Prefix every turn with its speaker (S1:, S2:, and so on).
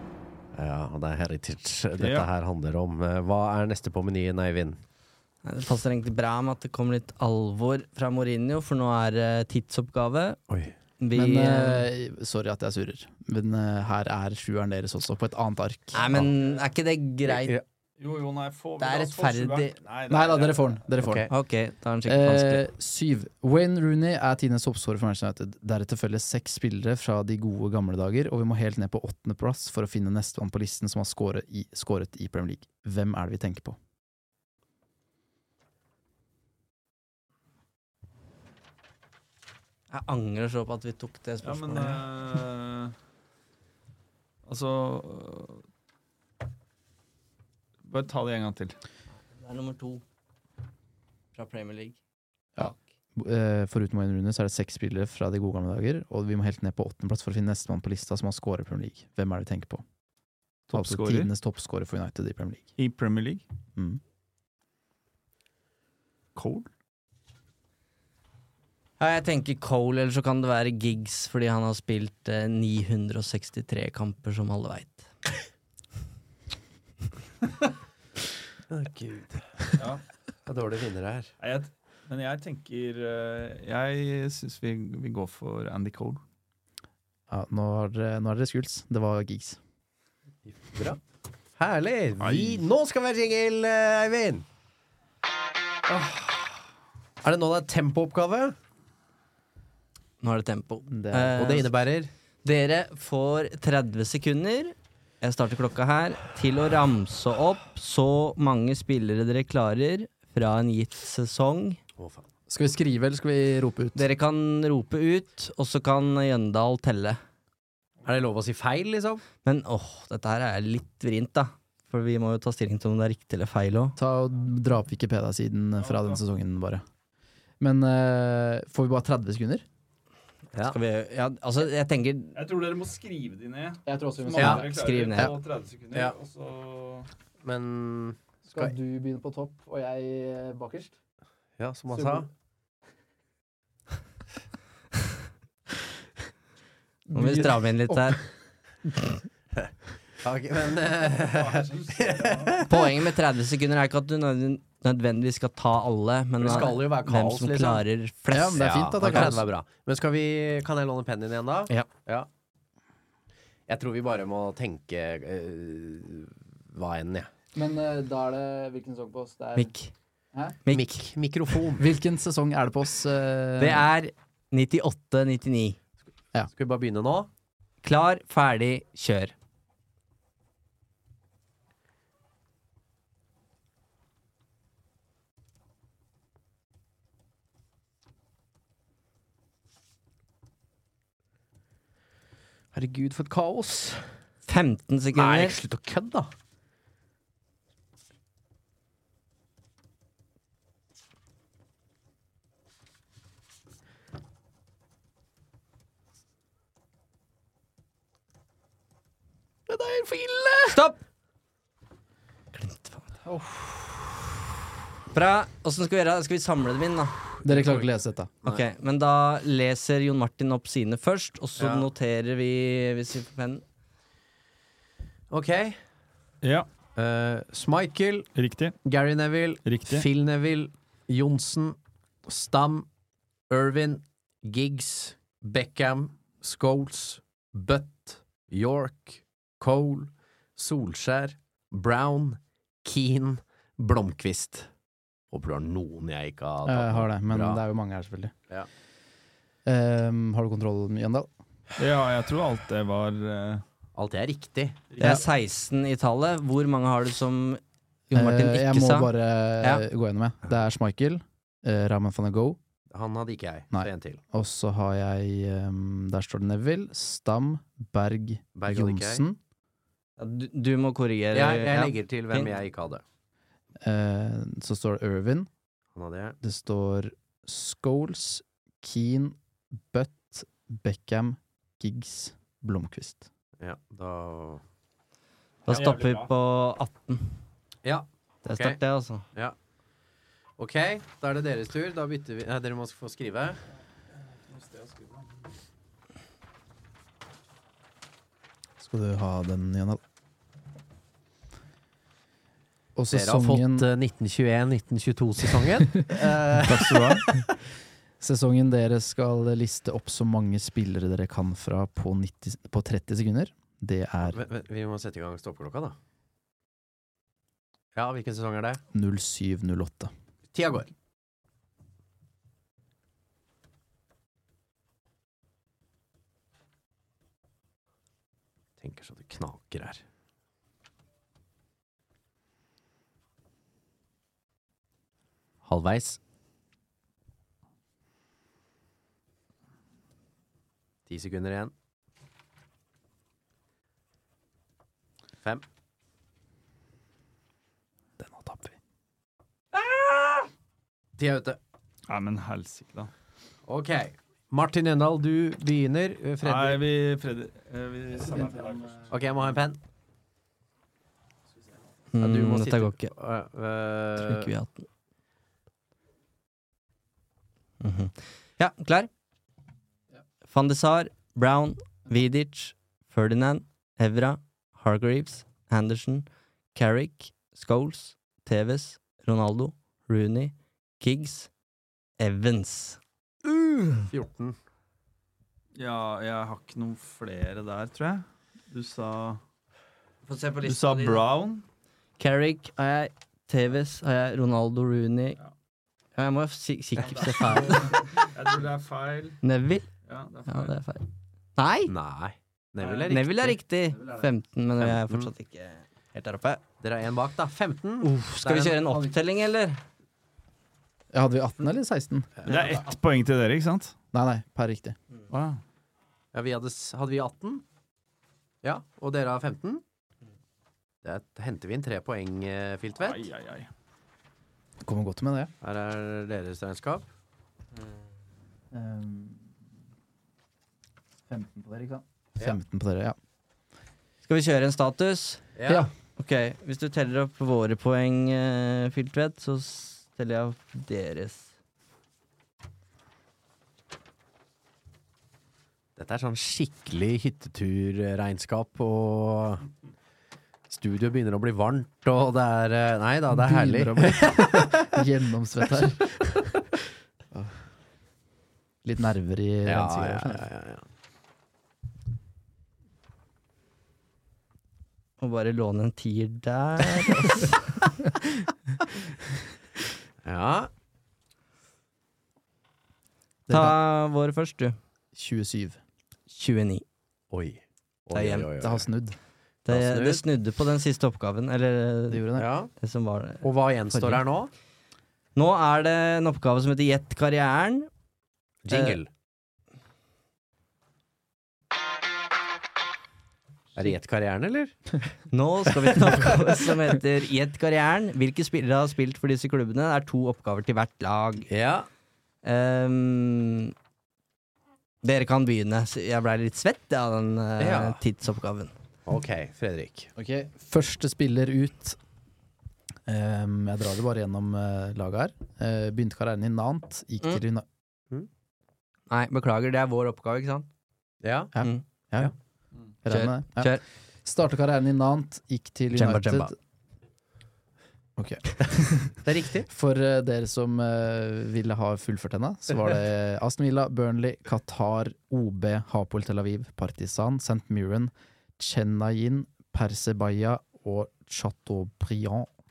S1: Ja, det er heritage dette
S2: Ja.
S1: her handler om. Eh, Hva er neste på menyen, Eivind?
S3: Nei, Det passer egentlig bra med at det kommer litt alvor fra Mourinho, for nå er det tidsoppgave.
S1: Oi.
S3: Vi,
S4: Men
S3: eh,
S4: eh, sorry at jeg surrer, men eh, her er sjueren deres også, på et annet ark.
S3: Nei, men er ikke det greit?
S1: Ja.
S2: Jo, jo, nei, få
S3: Det er rettferdig.
S4: Nei da, dere får den. Dere får den.
S3: Ok, da er den sikkert vanskelig.
S4: Eh, syv. Wayne Rooney er tidenes oppscorer for Manchester United. Deretter følger seks spillere fra de gode gamle dager, og vi må helt ned på åttendeplass for å finne nestemann på listen som har scoret i, scoret i Premier League. Hvem er det vi tenker på?
S3: Jeg angrer så på at vi tok
S2: Ja,
S3: det
S2: men
S3: spørsmålet.
S2: eh, Altså eh, Bare ta det en gang til.
S3: det er nummer to fra Premier League.
S4: Ja. eh, foruten Wayne Rooney så er det seks spillere fra de gode gamle dager, og vi må helt ned på åttendeplass for å finne nestemann på lista som har scoret i Premier League. Hvem er det vi tenker på? Altså
S2: Toppscorer?
S4: tidenes toppscorer for United i Premier League.
S2: I Premier League?
S4: Mm.
S2: Cole?
S3: Ja, jeg tenker Cole, eller så kan det være Giggs, fordi han har spilt eh, 963 kamper, som alle veit.
S1: Å, Ah, gud.
S2: Ja.
S1: Det er dårlige vinnere her.
S2: Nei, Jeg, men jeg tenker eh, Jeg syns vi, vi går for Andy Cole.
S4: Ja, nå har dere- nå er dere skuls. Det var Giggs.
S1: Bra. Herlig. Vi, nå skal vi ha jingle, eh, Eivind! Ah. Er det nå det er tempooppgave?
S3: Nå er det tempo.
S1: Det
S4: Eh,
S1: er- og det innebærer?
S3: Dere får 30 sekunder, jeg starter klokka her, til å ramse opp så mange spillere dere klarer fra en gitt sesong.
S4: Skal vi skrive, eller skal vi rope ut?
S3: Dere kan rope ut, og så kan Jøndal telle.
S1: Er det lov å si feil, liksom?
S3: Men åh, dette her er litt vrient, da. For vi må jo ta stilling til om det er riktig eller feil òg.
S4: Ta og Dra opp Wikipedia-siden fra den sesongen, bare. Men eh, får vi bare 30 sekunder?
S3: Ja. Skal vi, ja, altså, jeg tenker
S2: Jeg tror dere må skrive de ned.
S4: Jeg tror også vi må
S2: Så alle
S4: skrive ned.
S2: dere klarer det på
S4: Skriv ned.
S2: 30 sekunder,
S4: Ja.
S2: og så
S1: Men
S4: Skal du begynne på topp, og jeg eh, bakerst?
S1: Ja, som han sa.
S4: Super.
S3: Nå må vi stramme inn litt her.
S1: Ja, ok, men eh,
S3: Poenget med 30 sekunder er ikke at du nødvendig- nødvendigvis skal ta alle, men
S1: Det skal jo være
S3: hvem
S1: kaos,
S3: som
S1: liksom.
S3: klarer flest.
S1: Ja, men det er fint at det er kaos. Bra. Men skal vi, kan jeg låne pennen din igjen, da?
S3: Ja.
S1: Jeg tror vi bare må tenke eh, hva enn, jeg.
S4: Men eh, da er det hvilken sesong på oss? Det er
S3: Mikk.
S4: Hæ?
S1: Mik- Mikrofon.
S4: Hvilken sesong er det på oss? eh?
S3: Det er 98-99.
S1: Skal vi bare begynne nå?
S3: Klar, ferdig, kjør.
S1: Herregud, for et kaos.
S3: 15 sekunder.
S1: Nei, slutt å kødde, da.
S3: Det er for ille! Stopp! Glemte faen. Bra. Åssen skal vi gjøre det? Skal vi samle dem inn, da?
S4: Dere klarer ikke å lese dette.
S3: Ok, Men da leser Jon Martin opp sine først, og så
S1: Ja.
S3: noterer vi hvis vi får pennen.
S1: Ok.
S2: Ja.
S1: Smichael.
S2: Riktig.
S1: Gary Neville.
S2: Riktig.
S1: Phil Neville. Johnsen. Stam. Irvin. Giggs. Beckham. Scholes. Butt. York. Cole. Solskjær. Brown. Keane. Blomkvist. Håper du har noen jeg ikke har
S4: Jeg Eh, har det, men
S1: Bra.
S4: det er jo mange her, selvfølgelig.
S1: Ja.
S4: Ehm, har du kontroll, Jøndal?
S2: Ja, jeg tror alt det var eh,
S1: Alt det er riktig.
S3: Det er 16 i tallet. Hvor mange har du som Jon Martin
S4: Eh,
S3: ikke
S4: jeg må
S3: sa?
S4: bare eh,
S3: Ja.
S4: gå gjennom, jeg. Det er Schmeichel, uh, Raman van Go,
S1: Han hadde ikke jeg.
S4: Nei.
S1: Så en til.
S4: og så har jeg ehm, Der står det Neville, Stam, Berg,
S1: Berg hadde ikke jeg.
S4: Johnsen.
S3: Ja, Du, du må korrigere.
S1: Jeg, jeg
S3: ja.
S1: legger til hvem jeg ikke hadde.
S4: Eh, så står det Irvin.
S1: Han hadde jeg.
S4: Det står Scholes, Keane, Butt, Beckham, Giggs, Blomkvist.
S1: Ja, da
S3: Da
S1: Ja,
S3: stopper vi
S1: jævlig bra.
S3: på 18.
S1: Ja.
S3: Det er
S1: ok.
S3: sterkt, det, altså.
S1: Ja. Ok, da er det deres tur. Da bytter vi Nei, dere må få skrive.
S4: Skal du ha den, Jøndal? Og
S1: Dere har fått eh,
S4: sesongen
S1: 1921-1922-sesongen.
S4: Takk skal du ha. Sesongen dere skal liste opp så mange spillere dere kan fra på, 90, på 30 sekunder, det er
S1: Vi må sette i gang stoppeklokka, da. Ja, hvilken sesong er det?
S4: 0708.
S1: Tida går. Tenker så det knaker her. Halvveis. Ti sekunder igjen. Fem. Ah! Tida er ute.
S2: Nei, men helsike, da.
S1: Ok. Martin Endal, du begynner. Eh,
S2: Nei,
S1: Fredrik
S2: vi Freddy eh, vi samler til deg først.
S1: Ok, jeg må ha en penn.
S3: Mm,
S1: Ja, du må
S3: dette
S1: sitte-
S3: går ikke.
S1: Å, ja, eh,
S3: Tror ikke vi har hatt den. Mhm. Ja, klar? Van de Sar, Brown, Vidic, Ferdinand, Evra, Hargreaves, Anderson, Carrick, Scholes, Tevez, Ronaldo, Rooney, Giggs, Evans.
S1: 14.
S2: Ja, jeg har ikke noen flere der, tror jeg. Du sa
S3: Få se på
S2: Du
S3: lista
S2: sa
S3: di, da.
S2: Brown.
S3: Carrick har jeg, Tevez har jeg, Ronaldo, Rooney Ja, jeg må jo si- sikkert se feil.
S2: Jeg tror det er feil.
S3: Neville?
S2: Ja, det er
S3: Ja,
S2: feil.
S3: det er feil. Nei!
S1: Nei.
S3: Neville er riktig. 15, men vi er fortsatt ikke helt der oppe.
S1: Dere er én bak, da. 15.
S3: Skal vi
S1: Det er
S3: kjøre en opptelling, eller?
S4: Ja, hadde vi 18 eller 16?
S2: Det er ett poeng til dere, ikke sant?
S4: Nei, nei, per riktig.
S1: Ja, vi hadde, s- hadde vi 18? Ja, og dere har 15?
S3: Mm.
S1: Der henter vi inn tre poeng, eh, Filtvedt.
S4: Kommer godt med det.
S1: Her er deres regnskap.
S4: 15 på dere, ikke sant? 15 på dere, ja.
S3: Skal vi kjøre en status?
S4: Ja. Ja.
S3: Ok, Hvis du teller opp våre poeng, uh, Filtvedt, så s- teller jeg opp deres.
S1: Dette er sånn skikkelig hytteturregnskap, og studio begynner å bli varmt, og det er eh, Nei da, det er herlig.
S4: Begynner å bli Gjennomsvett her. Ah. Litt nerver i
S1: Ja,
S4: rensinga.
S1: ja,
S4: skjønner jeg.
S1: ja, ja, ja.
S3: Og bare låne en tier der. altså.
S1: Ja.
S3: Ta vår først, du.
S4: 27.
S3: 29.
S1: Oi.
S3: Det er jevnt.
S4: Det har snudd.
S3: Det,
S1: Det har snudd.
S3: det snudde på den siste oppgaven. Eller
S4: Det gjorde det.
S1: Ja.
S3: det som var
S1: Og hva gjenstår her nå?
S3: Nå er det en oppgave som heter Gjett karrieren.
S1: Jingle.
S4: Eh.
S1: Er det gjett karrieren, eller?
S3: Nå skal vi til en oppgave som heter Gjett karrieren. Hvilke spillere har spilt for disse klubbene? Det er to oppgaver til hvert lag.
S1: Ja.
S3: Ehm, dere kan begynne. Så Jeg blei litt svett av den eh,
S4: Ja.
S3: tidsoppgaven.
S1: Ok, Fredrik.
S4: Ok, Første spiller ut Ehm, Jeg drar det bare gjennom eh, laget her. Eh, begynte karrieren i Nant, gikk
S2: Mm.
S4: til Uni-
S3: Nei, beklager, det er vår oppgave, ikke sant?
S1: Ja.
S4: Ja.
S3: Mm.
S4: ja. ja.
S2: Mm.
S4: Jeg regner med det. Ja.
S3: Kjør.
S4: Startet karrieren i Nant, gikk til
S3: Jemba,
S4: United.
S3: jemba.
S4: Ok.
S3: Det er riktig.
S4: For eh, dere som eh, ville ha fullført henne, så var det Aston Villa, Burnley, Qatar, OB, Hapoel Tel Aviv, Partisan, St. Mirren, Chenayin, Persebaya og Chateaubriand.